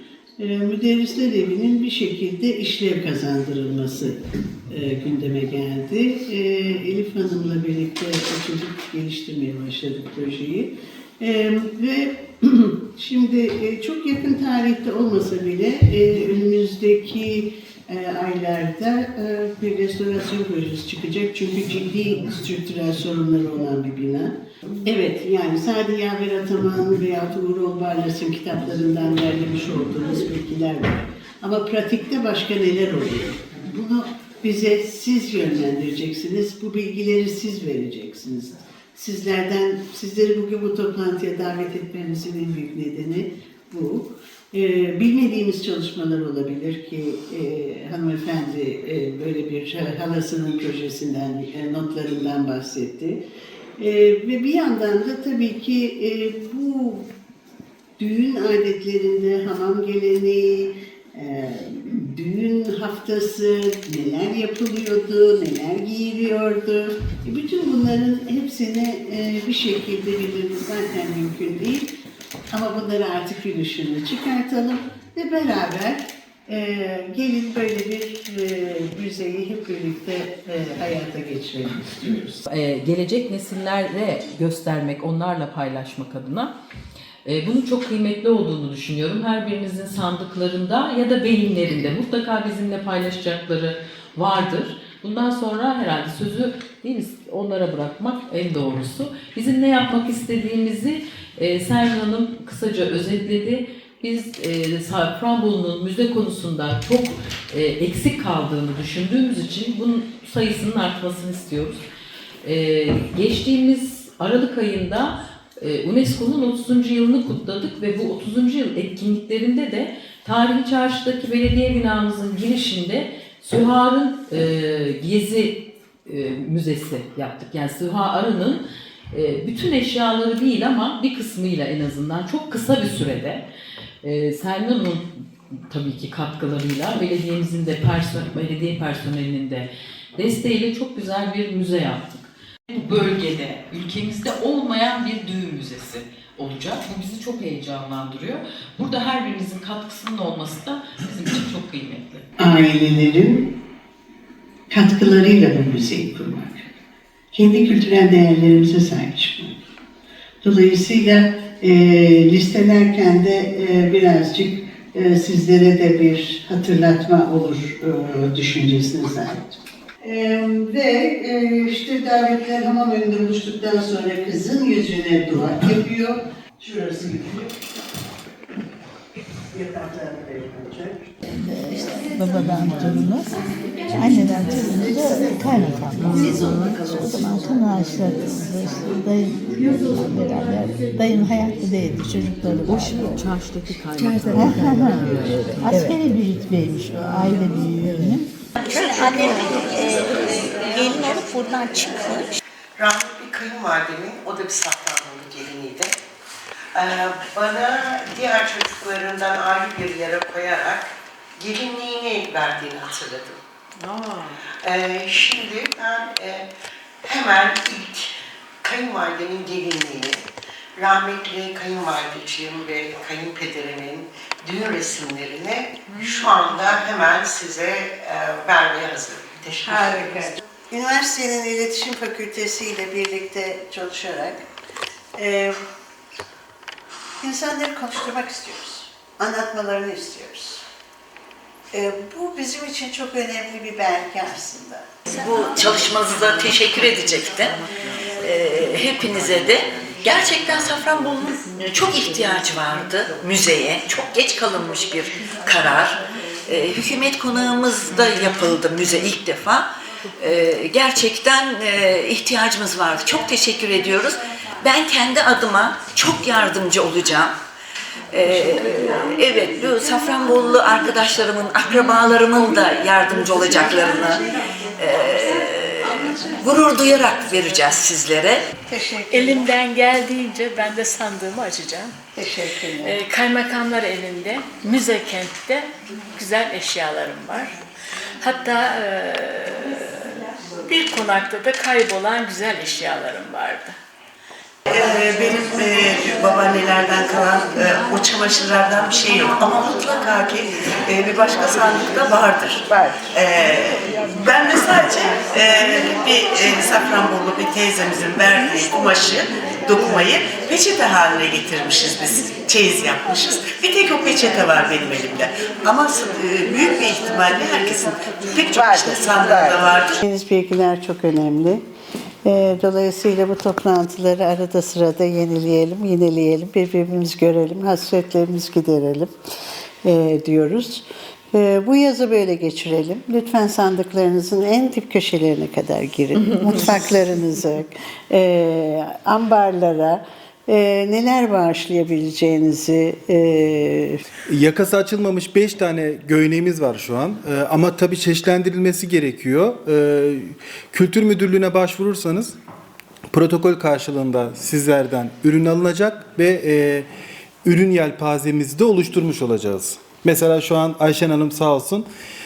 E, Müderrisler Evi'nin bir şekilde işlev kazandırılması e, gündeme geldi. E, Elif Hanım'la birlikte çocuk geliştirmeye başladık projeyi. Ve şimdi e, çok yakın tarihte olmasa bile önümüzdeki e, aylarda e, bir restorasyon projesi çıkacak. Çünkü ciddi strüktürel sorunları olan bir bina. Evet, yani Sadi Yaver Ataman veya Uğur Olbarlas'ın kitaplarından derlemiş olduğumuz bilgiler var. Ama pratikte başka neler oluyor? Bunu bize siz yönlendireceksiniz, bu bilgileri siz vereceksiniz. Sizlerden, sizleri bugün bu toplantıya davet etmemizin en büyük nedeni bu. Ee, bilmediğimiz çalışmalar olabilir ki e, hanımefendi e, böyle bir halasının projesinden, e, notlarından bahsetti. E, ve bir yandan da tabii ki e, bu düğün adetlerinde hamam geleneği, e, düğün haftası neler yapılıyordu, neler giyiliyordu. E, bütün bunların hepsini e, bir şekilde bilmemiz zaten mümkün değil. Ama bunları artık gün ışığına çıkartalım ve beraber e, gelin böyle bir e, müzeyi hep birlikte e, hayata geçirelim istiyoruz. Ee, gelecek nesillere göstermek, onlarla paylaşmak adına e, bunun çok kıymetli olduğunu düşünüyorum. Her birimizin sandıklarında ya da beyinlerinde mutlaka bizimle paylaşacakları vardır. Bundan sonra herhalde sözü değil mi, onlara bırakmak en doğrusu. Bizim ne yapmak istediğimizi e, Serhan Hanım kısaca özetledi. Biz e, Safranbolu'nun müze konusunda çok e, eksik kaldığını düşündüğümüz için bunun sayısının artmasını istiyoruz. E, geçtiğimiz Aralık ayında e, UNESCO'nun 30. yılını kutladık ve bu 30. yıl etkinliklerinde de Tarihi Çarşı'daki belediye binamızın girişinde Sühar'ın e, Gezi e, Müzesi yaptık. Yani Süha Arı'nın e, bütün eşyaları değil ama bir kısmıyla en azından çok kısa bir sürede e, Selman'ın tabii ki katkılarıyla belediyemizin de person belediye personelinin de desteğiyle çok güzel bir müze yaptık. Bu bölgede, ülkemizde olmayan bir düğün müzesi olacak. Bu bizi çok heyecanlandırıyor. Burada her birimizin katkısının olması da çok kıymetli. ailelerin katkılarıyla bu müzeyi kurmak. Kendi kültürel değerlerimize sahip çıkmak. Dolayısıyla e, listelerken de e, birazcık e, sizlere de bir hatırlatma olur e, düşüncesine sahip. E, ve e, işte davetler hamam önünde buluştuktan sonra kızın yüzüne dua yapıyor. Şurası yapıyor. Babadan torunu, anneden torunu da kaymakam. O zaman kan ağaçları dayım beraber, dayım hayatta değildi çocukları var. Çarşıdaki Askeri bir rütbeymiş o, aile büyüğünün. İşte annem e, gelin olup buradan çıkmış. Rahmetli kayınvalidemin, o da bir Safranbolu geliniydi. Ee, bana diğer çocuklarından ayrı bir yere koyarak gelinliğini verdiğini hatırladım. Ee, şimdi ben e, hemen ilk kayınvalidemin gelinliğini, rahmetli kayınvalideciğim ve kayınpederimin düğün resimlerini şu anda hemen size e, vermeye hazırım. Teşekkür ederim. Üniversitenin İletişim Fakültesi ile birlikte çalışarak e, insanları konuşturmak istiyoruz. Anlatmalarını istiyoruz. E, bu bizim için çok önemli bir belge aslında. bu çalışmanıza teşekkür edecektim. Ee, hepinize de. Gerçekten Safranbolu'nun çok ihtiyacı vardı müzeye. Çok geç kalınmış bir karar. Ee, hükümet konağımızda yapıldı müze ilk defa. Ee, gerçekten e, ihtiyacımız vardı. Çok teşekkür ediyoruz. Ben kendi adıma çok yardımcı olacağım. Ee, evet, bu Safranbolulu arkadaşlarımın, akrabalarımın da yardımcı olacaklarını e, gurur duyarak vereceğiz sizlere. Teşekkür, Elimden geldiğince ben de sandığımı açacağım. teşekkürler. Ee, kaymakamlar elinde, müze kentte güzel eşyalarım var. Hatta e, bir konakta da kaybolan güzel eşyalarım vardı. Benim e, babaannelerden kalan e, o çamaşırlardan bir şey yok. Ama mutlaka ki e, bir başka sandıkta vardır. Var. E, ben de sadece e, bir e, Safranbolu bir teyzemizin verdiği kumaşı, dokumayı peçete haline getirmişiz biz. Çeyiz yapmışız. Bir tek o peçete var benim elimde. Ama e, büyük bir ihtimalle herkesin pek çok işte sandığında vardır. Deniz bilgiler çok önemli. Ee, Dolayısıyla bu toplantıları arada sırada yenileyelim, yenileyelim, birbirimizi görelim, hasretlerimizi giderelim ee, diyoruz. Ee, Bu yazı böyle geçirelim. Lütfen sandıklarınızın en dip köşelerine kadar girin. Mutfaklarınızı, e, ambarlara, e, neler bağışlayabileceğinizi e, Yakası açılmamış 5 tane göğneğimiz var şu an. Ee, ama tabii çeşitlendirilmesi gerekiyor. Ee, Kültür Müdürlüğü'ne başvurursanız protokol karşılığında sizlerden ürün alınacak ve e, ürün yelpazemizi de oluşturmuş olacağız. Mesela şu an Ayşen Hanım sağ olsun